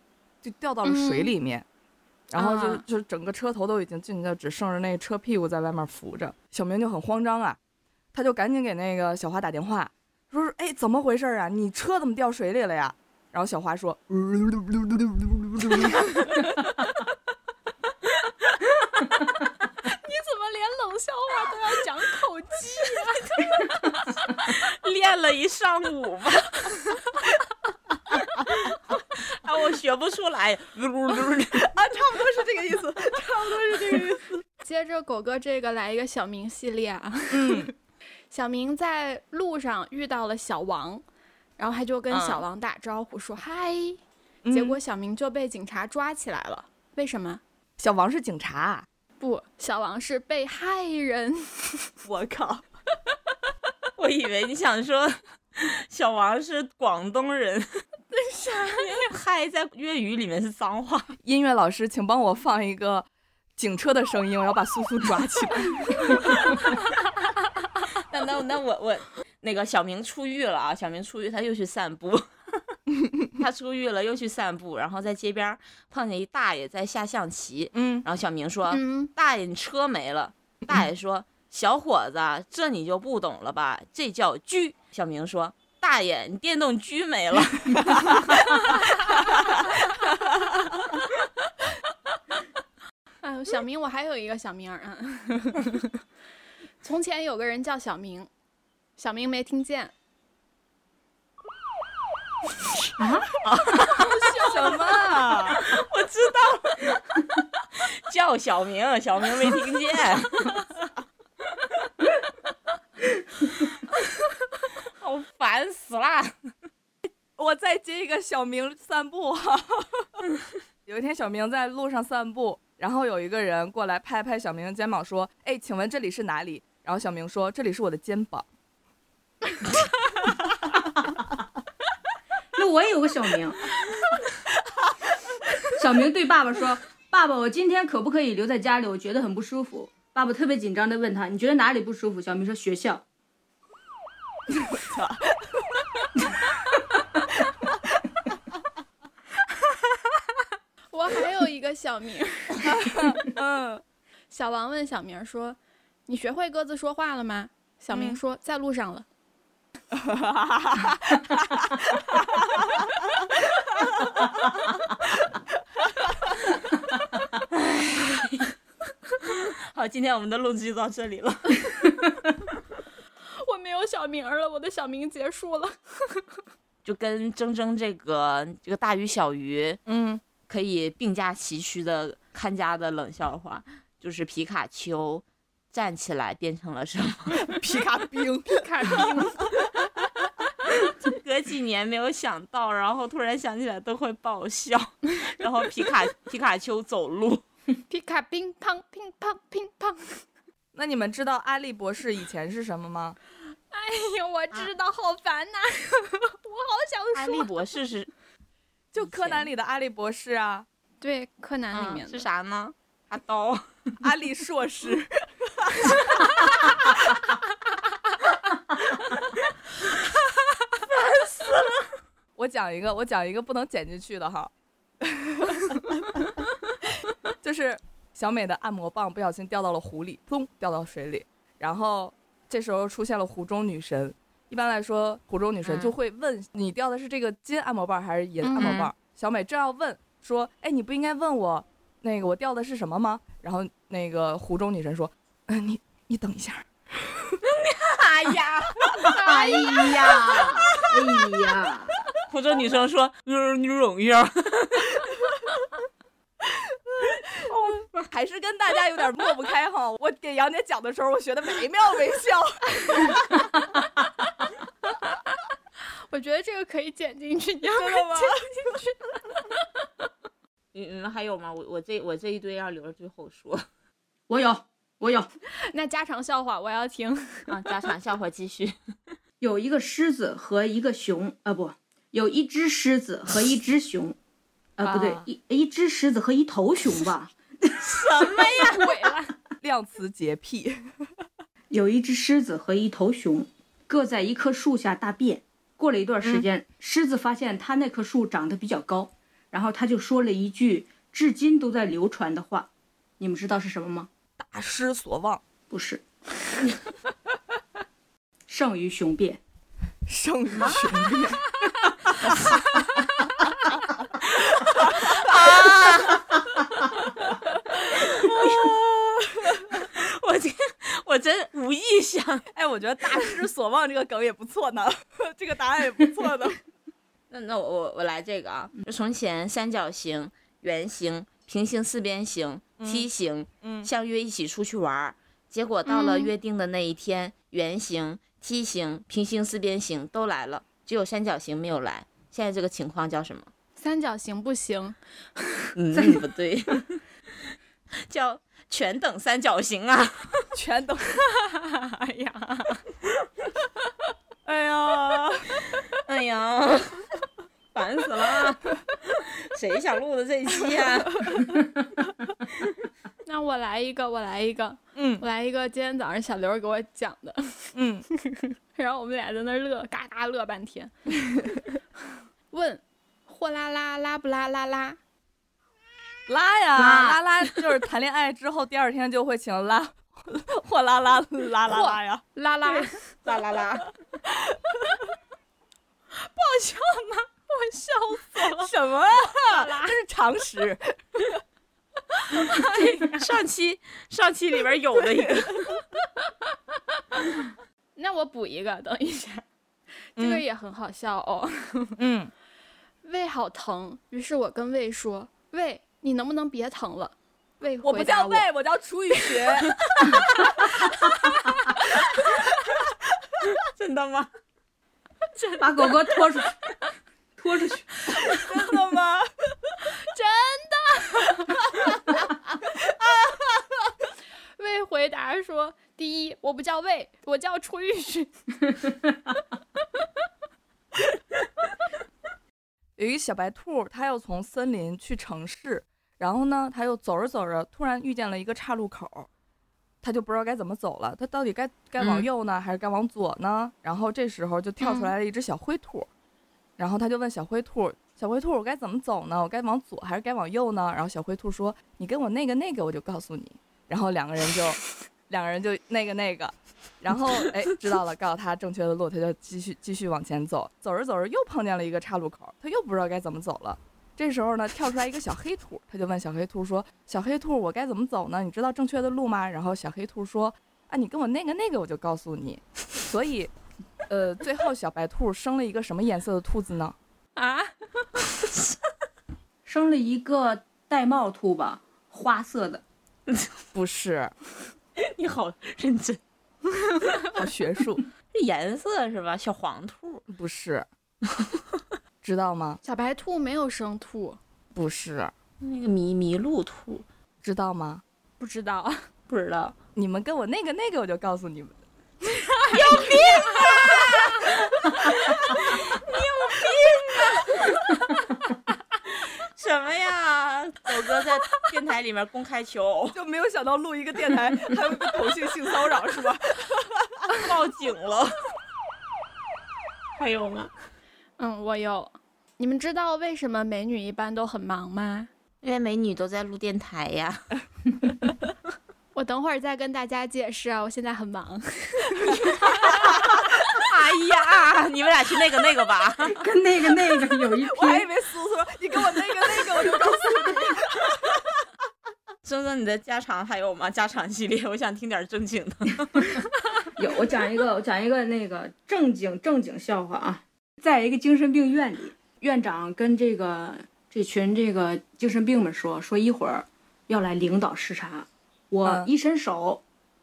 就掉到了水里面，然后就啊就整个车头都已经进去了，只剩着那车屁股在外面浮着。小明就很慌张啊，他就赶紧给那个小华打电话，说是：“哎，怎么回事儿啊？你车怎么掉水里了呀？”然后小华说：“你怎么连冷笑话都要讲口啊技？ 练了一上午吧。哎，我学不出来，噜噜噜噜啊，差不多是这个意思， 差不多是这个意思。接着狗哥这个来一个小明系列啊，嗯， 小明在路上遇到了小王，然后他就跟嗯小王打招呼说嗨，结果小明就被警察抓起来了，为什么？小王是警察，不，小王是被害人。我靠，我以为你想说小王是广东 人，那啥？嗨，在粤语里面是脏话。音乐老师，请帮我放一个警车的声音，我要把苏苏抓起来。那那那我我那个小明出狱了啊，小明出狱，他又去散步。 他出狱了，又去散步，然后在街边儿碰见一大爷在下象棋， 嗯，然后小明说：“嗯，大爷，你车没了。”大爷说：“小伙子，这你就不懂了吧？这叫车。”小明说：“大爷，你电动车没了。 哎呦，小明，我还有一个小名儿啊。 从前有个人叫小明，小明没听见，什么啊？”我知道了，叫小明，小明没听见。好烦死啦！我再接一个小明散步哈。 有一天，小明在路上散步，然后有一个人过来拍拍小明的肩膀，说：“哎，请问这里是哪里？”然后小明说：“这里是我的肩膀。那我也有个小明，小明对爸爸说：“爸爸，我今天可不可以留在家里？我觉得很不舒服。”爸爸特别紧张的问他：“你觉得哪里不舒服？”小明说：“学校。我还有一个小名 儿。”嗯，小王问小明说：“你学会鸽子说话了吗？”小明说：“在路上了。好，今天我们的录制就到这里了。” 我没有小名儿了，我的小名结束了。就跟铮铮这个这个大鱼小鱼，嗯，可以并驾齐驱的看家的冷笑话，就是皮卡丘站起来变成了什么？ 皮 卡兵，看，隔几年没有想到，然后突然想起来都会爆笑。 然后皮卡皮卡丘走路， 皮卡乒乓乒乓乒乓。那你们知道阿笠博士以前是什么吗？哎呦，我知道，好烦 呐、我好安想利说。博士是就柯南里的阿笠博士啊，对，柯南里嗯面的、是啥呢？阿刀， 阿笠硕士。我讲一个，我讲一个不能剪进去的哈， 就是小美的按摩棒不小心掉到了湖里，咚，掉到水里，然后这时候出现了湖中女神。一般来说，湖中女神就嗯会问你掉的是这个金按摩棒还是银按摩棒。小美正要问说：“哎，你不应该问我那个我掉的是什么吗？”然后那个湖中女神说：“嗯、你你等一下。” 哎呀，哎呀，哎呀，湖州女生说：“妞妞荣耀。 还是跟大家有点抹不开哈。我给杨姐讲的时候，我学的惟妙惟肖。我觉得这个可以剪进去，你要真的吗剪进去。”你你们嗯还有吗？我我这我这一堆要留着最后 说我有，我有。 那家常笑话我要听。啊，家常笑话继续。有一个狮子和一个熊，啊不，有一只狮子和一只熊，啊不对啊，一一只狮子和一头熊吧。嗯什么呀？毁了， 量词洁癖，有一只狮子和一头熊，各在一棵树下大便。过了一段时嗯间，狮子发现它那棵树长得比较高，然后它就说了一句至今都在流传的话，你们知道是什么吗？大失所望，不是，胜于雄辩。胜于啊雄 辩。我这 我真无意想，哎，我觉得“大失所望”这个梗也不错呢，这个答案也不错呢。那那我我我来这个啊，就从前三角形、圆形、平行四边形、梯形，嗯相约一起出去玩儿，结果到了嗯约定的那一天，圆形、梯形、平行四边形都来了，只有三角形没有来。现在这个情况叫什么？ 三角形不行，嗯，不对， 叫全等三角形啊。全都哎呀，哎呀，哎呀，烦死了！谁想录的这一期啊？ 那我来一个，我来一个，嗯我来一个。今天早上小刘给我讲的，嗯，然后我们俩在那儿乐，嘎嘎乐 半天。问，货拉拉拉不拉拉拉？拉呀拉拉拉，就是谈恋爱之后第二天就会请拉 货拉拉拉拉拉呀，拉拉，啦啦 啦！ 我笑什么啊？这是常识。哎上期上期里边有的一个，那我补一个，等一下， 这嗯个也很好笑哦。嗯， 胃好疼，于是我跟胃说：“胃，你能不能别疼了？”胃 我不回答叫我，胃，我叫楚雨 学。 真的吗？ 把狗狗拖 出去，拖出去。真的吗？胃回答说：“第一，我不叫胃，我叫楚雨荨。有一个小白兔，它要从森林去城市，然后呢，它又走着走着，突然遇见了一个岔路口，它就不知道该怎么走了，它到底该该往嗯右呢，还是该往左呢？然后这时候就跳出来了一只小灰兔，然后它就问小灰兔：“小灰兔，我该怎么走呢？我该往左还是该往右呢？”然后小灰兔说：“你给我那个那个，我就告诉你。”然后两个人就两个人就那个那个，然后哎，知道了，告诉他正确的路，他就继续继续往前走。走着走着又碰见了一个岔路口，他又不知道该怎么走了。这时候呢，跳出来一个小黑兔，他就问小黑兔说：“小黑兔，我该怎么走呢？你知道正确的路吗？”然后小黑兔说：“啊，你跟我那个那个，我就告诉你。”所以，呃，最后小白兔生了一个什么颜色的兔子呢？”啊，生了一个玳瑁兔吧，花色的。不是， 你好认真，好学术，这颜色是吧？小黄兔，不是， 知道吗？小白兔没有生兔，不是，那个麋麋鹿兔，知道吗？不知道。 不知道。你们跟我那个那个，我就告诉你们。什么呀？狗哥在电台里面公开求偶，就没有想到录一个电台还会被同性性骚扰是吧？报警了。还有吗？嗯，我有。你们知道为什么美女一般都很忙吗？因为美女都在录电台呀。我等会儿再跟大家解释啊，我现在很忙。 哎呀，你们俩去那个那个吧。 跟那个那个有一我还以拼。为苏苏说你给我那个那个，我就告诉铮铮，你的家常还有吗？家常系列，我想听点正经的。有，我讲一个，我讲一个那个正经正经笑话啊，在一个精神病院里，院长跟这个这群这个精神病们说，说一会儿要来领导视察，我嗯一伸手，